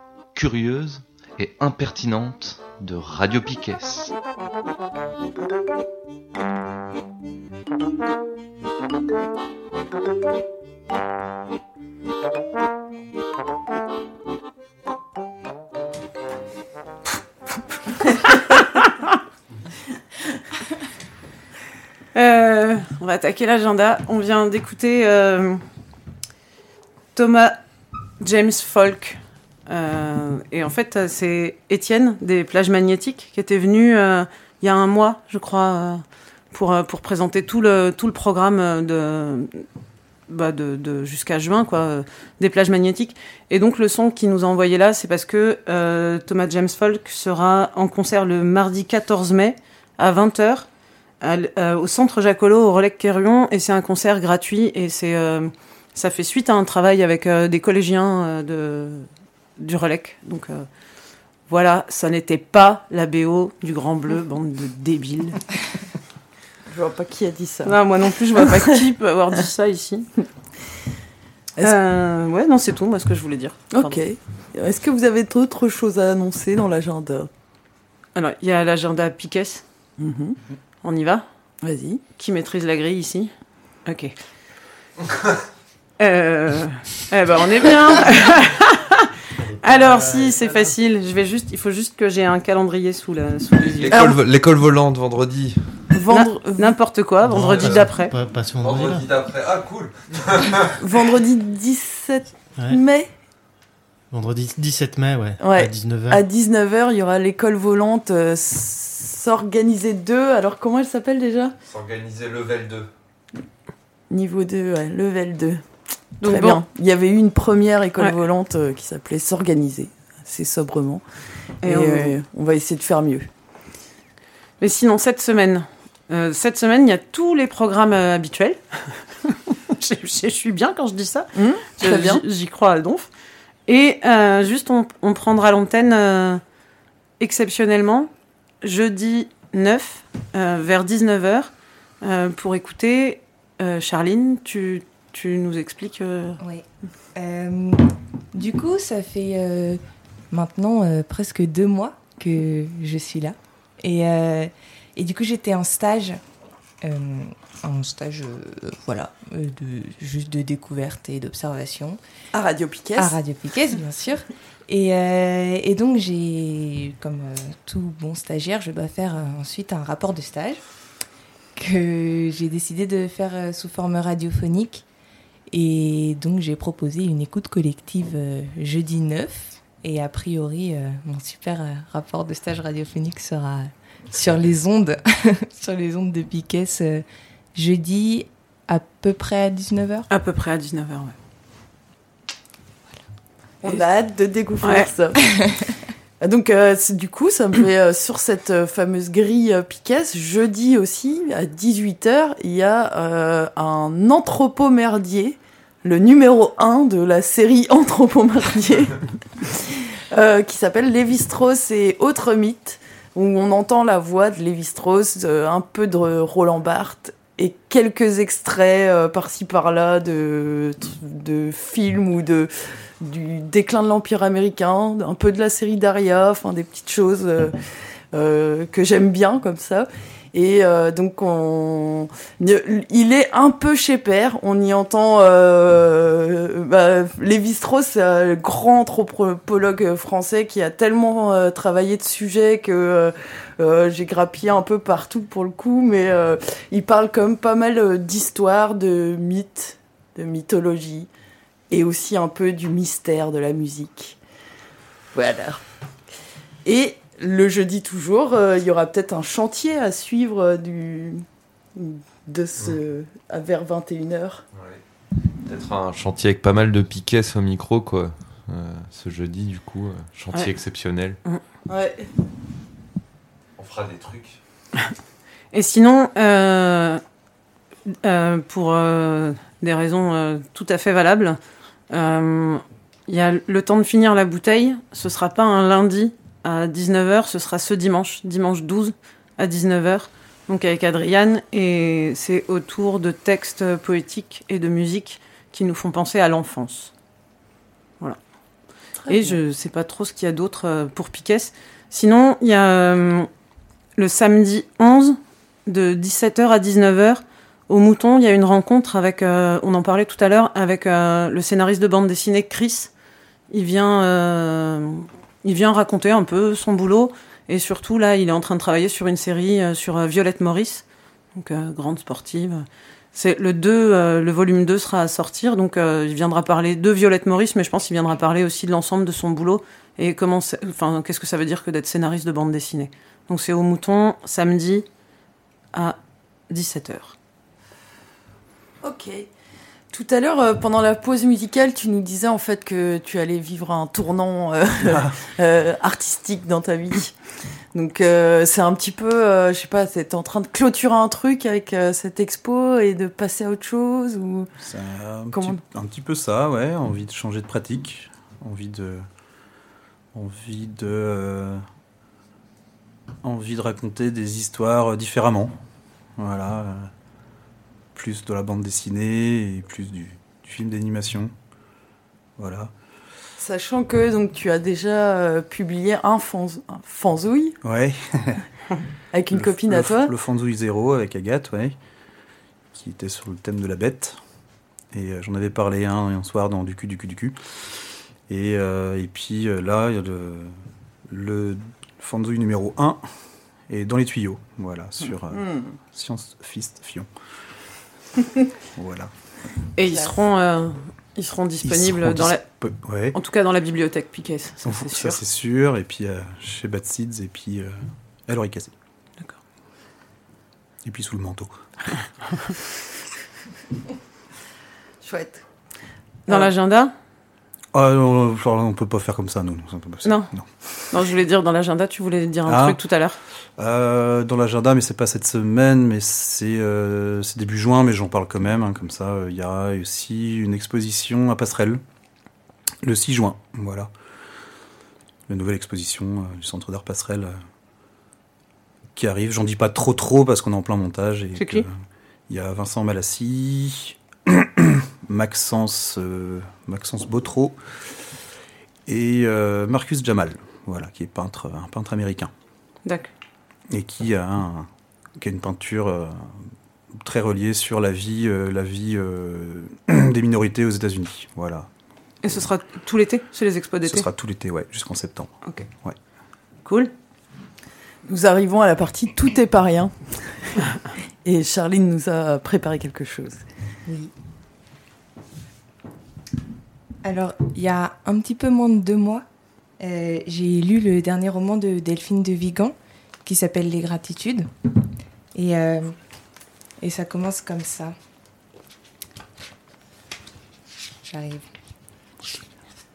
curieuse et impertinente de Radio Piquet. Euh, on va attaquer l'agenda. On vient d'écouter euh, Thomas James Folk. Euh, et en fait, c'est Étienne des plages magnétiques qui était venu il y a un mois, je crois, pour, euh, pour présenter tout le, tout le programme de, bah de, de jusqu'à juin, quoi, euh, des plages magnétiques. Et donc, le son qu'il nous a envoyé là, c'est parce que euh, Thomas James Folk sera en concert le mardi 14 mai à 20h à l- euh, au centre Jacolot, au Relais Quérion, et c'est un concert gratuit. Et c'est, euh, ça fait suite à un travail avec euh, des collégiens euh, de, du Relec. Donc euh, voilà, ça n'était pas la BO du Grand Bleu, bande de débiles. Je vois pas qui a dit ça. Non, moi non plus, je vois pas qui peut avoir dit ça ici. Euh, ouais, non, c'est tout, moi, ce que je voulais dire. Pardon. Ok. Est-ce que vous avez d'autres choses à annoncer dans l'agenda? Alors, il y a l'agenda Piquet. Mhm. On y va? Vas-y. Qui maîtrise la grille ici? Ok. euh, eh ben, on est bien. Alors, si, c'est facile. Je vais juste, il faut juste que j'ai un calendrier sous, la, sous l'école volante vendredi. Vendre- N'importe quoi, vendredi d'après. Pas, pas ce vendredi-là. Vendredi d'après. Ah, cool. vendredi 17 Ouais. mai Vendredi 17 mai, ouais. Ouais. À 19h. à 19h, il y aura l'école volante euh, s'organiser 2. Alors comment elle s'appelle déjà? S'organiser level 2. Niveau 2, ouais, level 2. Donc, Très bon. bien. Il y avait eu une première école Ouais. volante euh, qui s'appelait s'organiser, assez sobrement. Et, Et on- euh, on va essayer de faire mieux. Mais sinon, cette semaine, euh, cette semaine, il y a tous les programmes euh, habituels. je, je- je suis bien quand je dis ça. Je- très bien. j'y- crois à donf. Et euh, juste, on, on prendra l'antenne exceptionnellement jeudi 9 euh, vers 19h euh, pour écouter. Charline, tu, tu nous expliques. Oui. Du coup, ça fait maintenant presque deux mois que je suis là. Et, et du coup, j'étais en stage. euh, en stage, euh, voilà, euh, de, juste de découverte et d'observation. À Radio Piquet. À Radio Piquet, bien sûr. Et, euh, et donc, j'ai, comme tout bon stagiaire, je dois faire ensuite un rapport de stage que j'ai décidé de faire sous forme radiophonique. Et donc, j'ai proposé une écoute collective jeudi 9. Et a priori, mon super rapport de stage radiophonique sera sur les ondes, sur les ondes de Piquet euh, jeudi à peu près à 19h. à peu près à 19h. Ouais. On a hâte de découvrir Ouais. ça. Donc, euh, c'est- du coup, ça me fait euh, sur cette euh, fameuse grille euh, Piquet, jeudi aussi, à 18h, il y a euh, un anthropomerdier, le numéro 1 de la série Anthropomerdier, euh, qui s'appelle Lévi-Strauss et autres mythes, où on entend la voix de Lévi-Strauss, euh, un peu de Roland Barthes, et quelques extraits euh, par-ci par-là de, de films ou de du déclin de l'Empire américain, un peu de la série Daria, enfin des petites choses euh, que j'aime bien comme ça. Et euh, donc on, il est un peu chez père. On y entend euh, bah, Lévi-Strauss, un grand anthropologue français qui a tellement euh, travaillé de sujets que euh, euh, j'ai grappillé un peu partout pour le coup, mais euh, il parle quand même pas mal euh, d'histoires, de mythes, de mythologie et aussi un peu du mystère de la musique. Voilà. Et le jeudi toujours, euh, il y aura peut-être un chantier à suivre euh, du de ce à vers 21h. Peut-être un chantier avec pas mal de piquets au micro, quoi. Euh, ce jeudi, du coup, euh, chantier Ouais. exceptionnel. Ouais. On fera des trucs. Et sinon, euh, euh, pour euh, des raisons euh, tout à fait valables, euh, il y a le temps de finir la bouteille. Ce sera pas un lundi à 19h, ce sera ce dimanche, dimanche 12 à 19h, donc avec Adriane. Et c'est autour de textes poétiques et de musique qui nous font penser à l'enfance. Voilà. Très Et bien. je sais pas trop ce qu'il y a d'autre euh, pour Piquet. Sinon, il y a euh, le samedi 11 de 17h à 19h au Mouton. Il y a une rencontre avec, euh, on en parlait tout à l'heure, avec euh, le scénariste de bande dessinée Chris. Il vient, il vient raconter un peu son boulot et surtout là, il est en train de travailler sur une série euh, sur euh, Violette Maurice, donc euh, grande sportive. C'est le 2, le volume 2 sera à sortir, donc il viendra parler de Violette Maurice, mais je pense qu'il viendra parler aussi de l'ensemble de son boulot et comment, enfin, qu'est-ce que ça veut dire que d'être scénariste de bande dessinée. Donc c'est au Mouton, samedi à 17h. Ok. Tout à l'heure, euh, pendant la pause musicale, tu nous disais en fait que tu allais vivre un tournant euh, euh, artistique dans ta vie. Donc c'est un petit peu, je sais pas, t'es en train de clôturer un truc avec cette expo et de passer à autre chose ou un, Comment- petit, un petit peu ça, ouais. Envie de changer de pratique, envie de, envie de, envie de raconter des histoires différemment. Voilà, plus de la bande dessinée et plus du, du film d'animation. Voilà. Sachant que donc tu as déjà euh, publié un, fanz- un fanzouille Ouais. avec une Le- copine le, à toi. Le Fanzouille Zéro avec Agathe, ouais. Qui était sur le thème de la bête. Et euh, j'en avais parlé un, un soir dans Du cul, du cul, du cul. Et, euh, et puis là, le, le Fanzouille numéro 1 et dans les tuyaux. Voilà, sur Hmm. Science Fist Fion. voilà. Et ils seront, euh, ils seront Ils disponibles seront dans la, Ouais. en tout cas dans la bibliothèque Piquet, ça c'est Ça, sûr. c'est sûr. Et puis euh, chez Bad Seeds et puis euh, à l'oreille cassée. D'accord. Et puis sous le manteau. Chouette. Dans l'agenda Ah non, on peut pas faire comme ça, nous. Non. Non, je voulais dire dans l'agenda, tu voulais dire un Ah. truc tout à l'heure? Euh, dans l'agenda, mais c'est pas cette semaine, mais c'est euh, début juin, mais j'en parle quand même. hein, comme ça, euh, il y a aussi une exposition à Passerelle le 6 juin. Voilà. La nouvelle exposition du Centre d'art Passerelle qui arrive. J'en dis pas trop trop parce qu'on est en plein montage. C'est qui? Il y a Vincent Malassi, Maxence, euh, Maxence Botreau et euh, Marcus Jamal, voilà, qui est peintre, un peintre américain D'accord. et qui a, un- qui a une peinture euh, très reliée sur la vie, euh, la vie euh, des minorités aux États-Unis. Voilà. Et ce sera tout l'été C'est les expos Ce d'été sera tout l'été, ouais, jusqu'en septembre. Ok. Ouais. Cool. Nous arrivons à la partie Tout est pas rien. Et Charline nous a préparé quelque chose. Oui. Alors, il y a un petit peu moins de deux mois, euh, j'ai lu le dernier roman de Delphine de Vigan qui s'appelle Les Gratitudes. Et, euh, et ça commence comme ça. J'arrive.